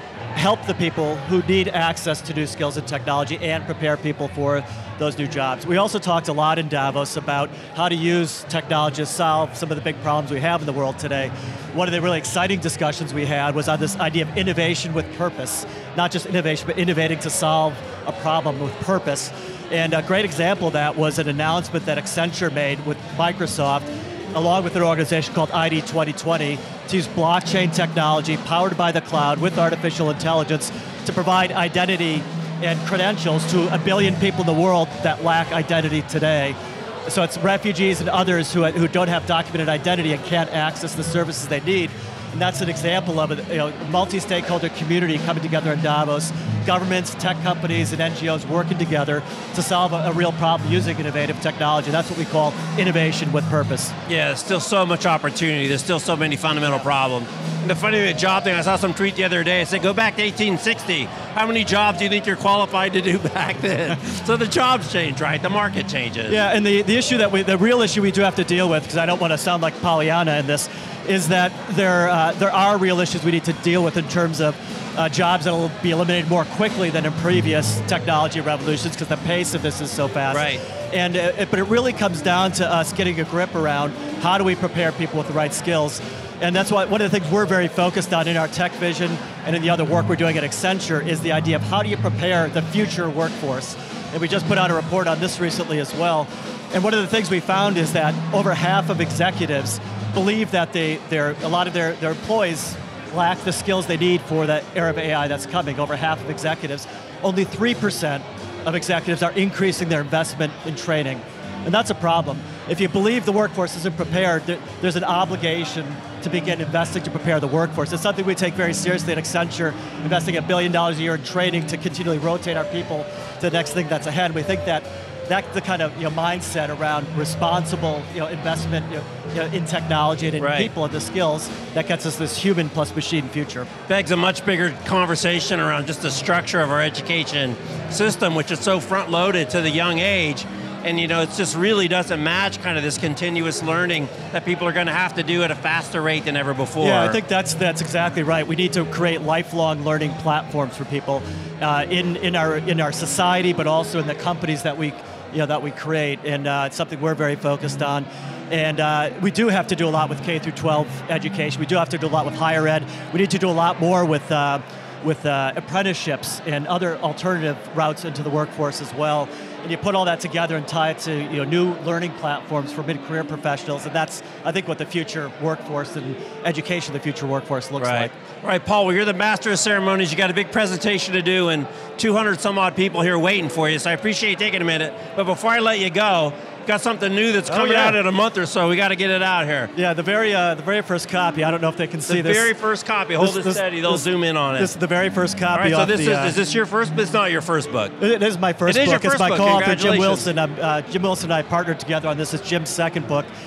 help the people who need access to new skills and technology and prepare people for those new jobs. We also talked a lot in Davos about how to use technology to solve some of the big problems we have in the world today. One of the really exciting discussions we had was on this idea of innovation with purpose. Not just innovation, but innovating to solve a problem with purpose. And a great example of that was an announcement that Accenture made with Microsoft along with an organization called ID 2020 to use blockchain technology powered by the cloud with artificial intelligence to provide identity and credentials to a billion people in the world that lack identity today. So it's refugees and others who, who don't have documented identity and can't access the services they need. And that's an example of a you know, multi-stakeholder community coming together in Davos, governments, tech companies, and NGOs working together to solve a, a real problem using innovative technology. That's what we call innovation with purpose. Yeah, there's still so much opportunity. There's still so many fundamental problems. And the funny the job thing, I saw some tweet the other day. I said, go back to 1860. How many jobs do you think you're qualified to do back then? so the jobs change, right? The market changes. Yeah, and the, the issue that we, the real issue we do have to deal with, because I don't want to sound like Pollyanna in this, is that there, uh, there are real issues we need to deal with in terms of uh, jobs that will be eliminated more quickly than in previous technology revolutions because the pace of this is so fast. Right. And uh, it, but it really comes down to us getting a grip around how do we prepare people with the right skills. And that's why one of the things we're very focused on in our tech vision and in the other work we're doing at Accenture is the idea of how do you prepare the future workforce. And we just put out a report on this recently as well. And one of the things we found is that over half of executives believe that they, a lot of their, their employees lack the skills they need for that era of AI that's coming, over half of executives. Only 3% of executives are increasing their investment in training. And that's a problem. If you believe the workforce isn't prepared, there's an obligation to begin investing to prepare the workforce. It's something we take very seriously at Accenture, investing a billion dollars a year in training to continually rotate our people to the next thing that's ahead. We think that that's the kind of you know, mindset around responsible you know, investment you know, in technology and in right. people and the skills that gets us this human plus machine future. Begs a much bigger conversation around just the structure of our education system, which is so front loaded to the young age and you know it just really doesn't match kind of this continuous learning that people are going to have to do at a faster rate than ever before. Yeah, I think that's that's exactly right. We need to create lifelong learning platforms for people uh, in in our in our society, but also in the companies that we you know, that we create, and uh, it's something we're very focused on. And uh, we do have to do a lot with K through 12 education. We do have to do a lot with higher ed. We need to do a lot more with uh, with uh, apprenticeships and other alternative routes into the workforce as well. And you put all that together and tie it to you know, new learning platforms for mid-career professionals, and that's, I think, what the future workforce and education of the future workforce looks right. like. All right, Paul, well, you're the master of ceremonies. You got a big presentation to do, and 200 some odd people here waiting for you, so I appreciate you taking a minute. But before I let you go, got something new that's oh, coming oh, yeah. out in a month or so. We got to get it out here. Yeah, the very uh, the very first copy. I don't know if they can see the this. The very first copy. Hold this, it steady. They'll this, zoom in on it. This is the very first copy. All right, so this the, is uh, is this your first? It's not your first book. It is my first it book. Is your it's first my book. co-author Jim Wilson. Uh, Jim Wilson and I partnered together on this. It's Jim's second book.